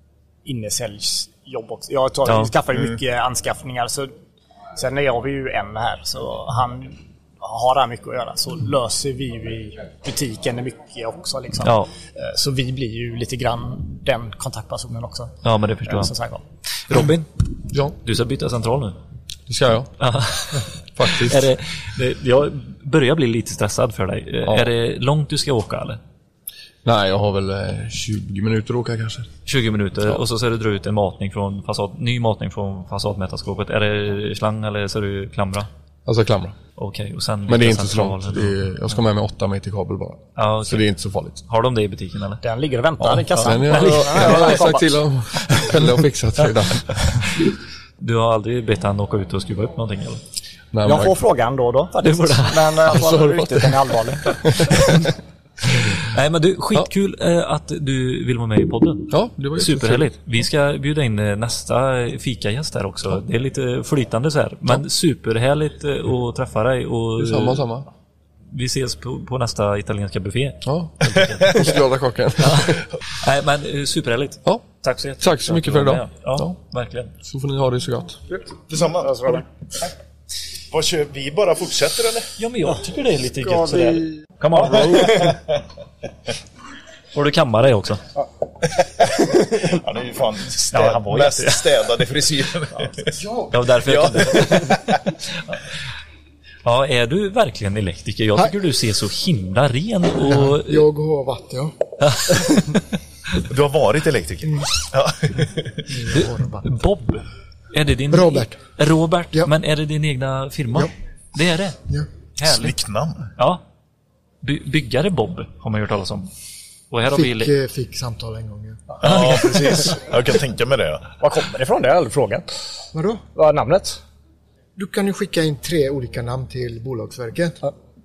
innesäljsjobb också. Jag tar, Ja. skaffar ju mycket anskaffningar. Så, sen är jag ju en här, så han har han mycket att göra. Så löser vi ju i butiken mycket också. Liksom. Ja. Eh, Så vi blir ju lite grann den kontaktpersonen också. Ja, men det förstår Eh, jag. Som sagt, var. Robin, Ja, du ska byta central nu. det ska jag. Faktiskt. Är det, det, jag börjar bli lite stressad för dig. Eh, Ja. Är det långt du ska åka eller? Nej, jag har väl eh, 20 minuter att åka kanske. 20 minuter och så ska du dra ut en matning från fasad, ny matning från fasadmätarskåpet. Är det slang eller ska du klamra? Alltså klamra. Okej, och sen... Men det är byta inte så central. långt. Det är, jag ska med mig 8 meter kabel bara. Ja, okej. Så det är inte så farligt. Har de det i butiken eller? Den ligger och väntar i kassan. Men jag, jag, jag har sagt till dem. Pelle har fixat redan. Du har aldrig bett han åka ut och skruva upp någonting eller? Nej, Jag men- får frågan då och då faktiskt. Det borde- Men eh, Alltså, alltså, har du fått ryktet den är allvarlig. Nej men du, skitkul eh, att du vill vara med i podden. Ja, det var ju Superhärligt. Vi ska bjuda in eh, nästa fikagäst här också. Det är lite flytande så här. Men superhärligt eh, att träffa dig och eh, Samma, samma. vi ses på, på nästa italienska buffé. Ja, hos glada kocken. Nej men eh, superhärligt. Ja, Tack så jättemycket. tack så mycket för att du var idag. med. Ja, Ja, verkligen. så får ni ha det så gott. Detsamma. Vad kör vi? Bara fortsätter eller? Ja men jag tycker det är lite gött sådär. Come on Ro. Får du kammare också? Han är ju fan städ, Ja, han var ju mest städade frisyren. Ja, därför jag Ja. kunde. Ja, är du verkligen elektriker? Jag tycker du ser så himla ren och... Jag har varit ja. Du har varit elektriker? Ja. Bob? Är det din... Robert. Robert, Ja. men är det din egna firma? Ja. Det är det? ja. Härligt. Snyggt namn. Ja. By byggare Bob har man hört talas om. Och här har vi... Fick, ele- eh, fick samtal en gång. Ja. Ja, precis. Jag kan tänka mig det. Var kommer det ifrån? Det har jag aldrig frågat. Vadå? Vad är namnet? Du kan ju skicka in tre olika namn till Bolagsverket.